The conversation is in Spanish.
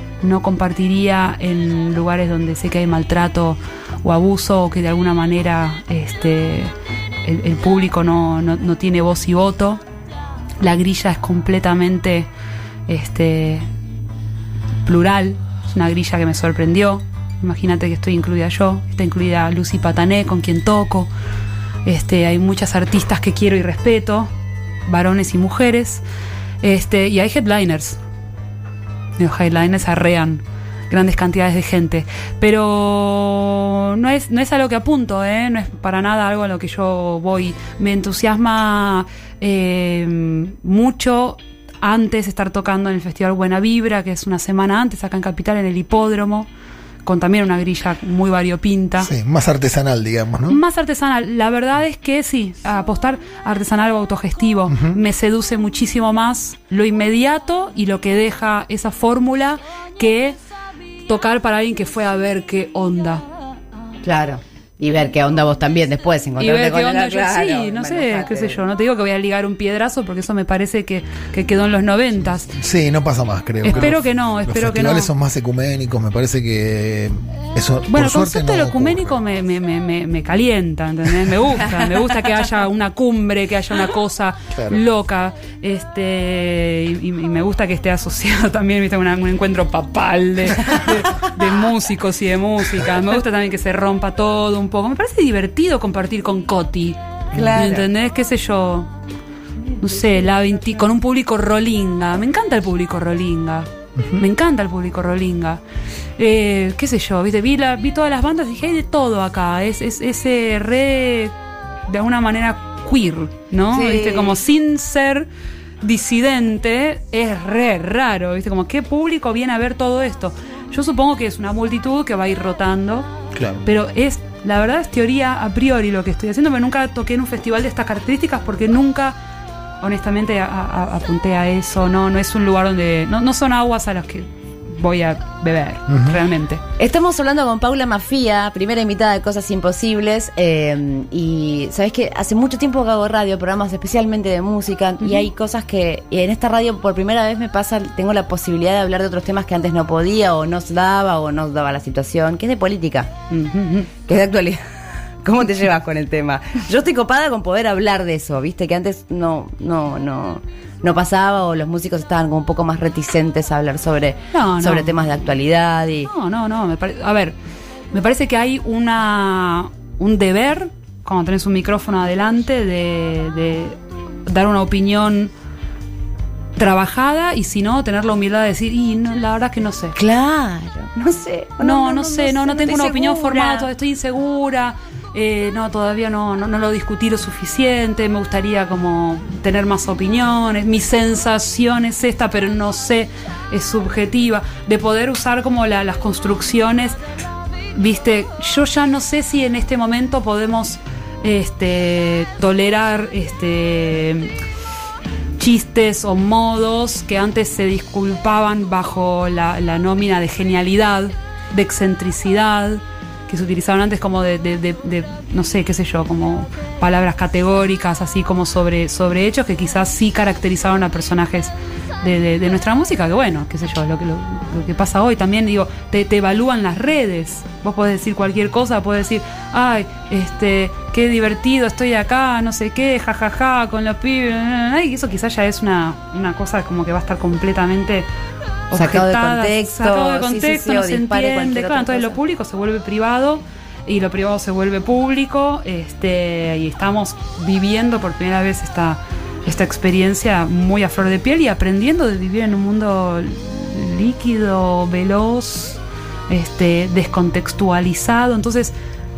No compartiría en lugares donde sé que hay maltrato o abuso o que de alguna manera este, el, el público no, no- no tiene voz y voto. La grilla es completamente este, plural. Es una grilla que me sorprendió. Imagínate que estoy incluida yo. Está incluida Lucy Patané, con quien toco. Este, hay muchas artistas que quiero y respeto, varones y mujeres. Este, y hay headliners. Los headliners arrean grandes cantidades de gente. Pero no es, no es a lo que apunto, ¿eh? no es para nada algo a lo que yo voy. Me entusiasma eh, mucho antes estar tocando en el Festival Buena Vibra, que es una semana antes acá en Capital, en el hipódromo, con también una grilla muy variopinta. Sí, más artesanal, digamos, ¿no? Más artesanal. La verdad es que sí, apostar artesanal o autogestivo me seduce muchísimo más lo inmediato y lo que deja esa fórmula que tocar para alguien que fue a ver qué onda. Claro. Y ver qué onda vos también después. Y encontrarte ver con qué el- onda yo claro, sí, no sé, qué sé yo. No te digo que voy a ligar un piedrazo porque eso me parece que, que quedó en los noventas. Sí, no pasa más, creo. Espero Creo que no, los espero que no. son más ecuménicos, me parece que eso Bueno, por el concepto no de lo ecuménico me, me, me, me, me calienta, ¿entendés? Me gusta, me gusta que haya una cumbre, que haya una cosa Claro. loca, este y, y me gusta que esté asociado también, viste, una- un encuentro papal de, de- de músicos y de música. Me gusta también que se rompa todo un poco. Me parece divertido compartir con Coti. Claro. ¿Entendés? ¿Qué sé yo? No sé, la 20 con un público rolinga. Me encanta el público rolinga. Me encanta el público rolinga. Eh, qué sé yo, ¿viste? Vi, la, vi todas las bandas y dije, hay de todo acá. Es, es ese re, de alguna manera, queer, ¿no? Sí. ¿Viste? Como sin ser disidente, es re raro, ¿viste? Como, ¿qué público viene a ver todo esto? Yo supongo que es una multitud que va a ir rotando. Claro. Pero es, la verdad es teoría a priori lo que estoy haciendo, pero nunca toqué en un festival de estas características porque nunca, honestamente, a- apunté a eso. No, no es un lugar donde. No, no son aguas a las que voy a beber, realmente. Estamos hablando con Paula Mafía, primera invitada de Cosas Imposibles. eh, y sabes que hace mucho tiempo que hago radio, programas especialmente de música, y hay cosas que en esta radio por primera vez me pasa, tengo la posibilidad de hablar de otros temas que antes no podía, o no se daba, o no daba la situación, que es de política, que es de actualidad. ¿Cómo te llevas con el tema? Yo estoy copada con poder hablar de eso, viste, que antes no, no, no, no pasaba, o los músicos estaban como un poco más reticentes a hablar sobre, No, no. sobre temas de actualidad y. No, no, no. Me a ver, me parece que hay una un deber, cuando tenés un micrófono adelante, de, de dar una opinión trabajada y si no, tener la humildad de decir, y no, la verdad es que no sé. Claro, no sé. No, no, sé, no, no, tengo una opinión formada, estoy insegura. Eh, no, todavía no, no, lo discutí lo suficiente, me gustaría como tener más opiniones, mi sensación es esta, pero no sé, es subjetiva, de poder usar como la- las construcciones, viste, yo ya no sé si en este momento podemos este, tolerar este chistes o modos que antes se disculpaban bajo la, la nómina de genialidad, de excentricidad, que se utilizaban antes como de, de- de- no sé, qué sé yo, como palabras categóricas, así como sobre, sobre hechos que quizás sí caracterizaban a personajes de, nuestra música, que bueno, qué sé yo, lo que, lo, que pasa hoy también, digo, te, te evalúan las redes. Vos podés decir cualquier cosa, podés decir, ay, este, qué divertido, estoy acá, no sé qué, jajaja, con los pibes. Y eso quizás ya es una, una cosa como que va a estar completamente Sacado de contexto, sacado de sí, sí, contexto, sí, no se entiende. Claro, entonces lo público se vuelve privado y lo privado se vuelve público. Este, y estamos viviendo por primera vez esta, esta experiencia muy a flor de piel y aprendiendo de vivir en un mundo líquido, veloz, este, descontextualizado. Entonces,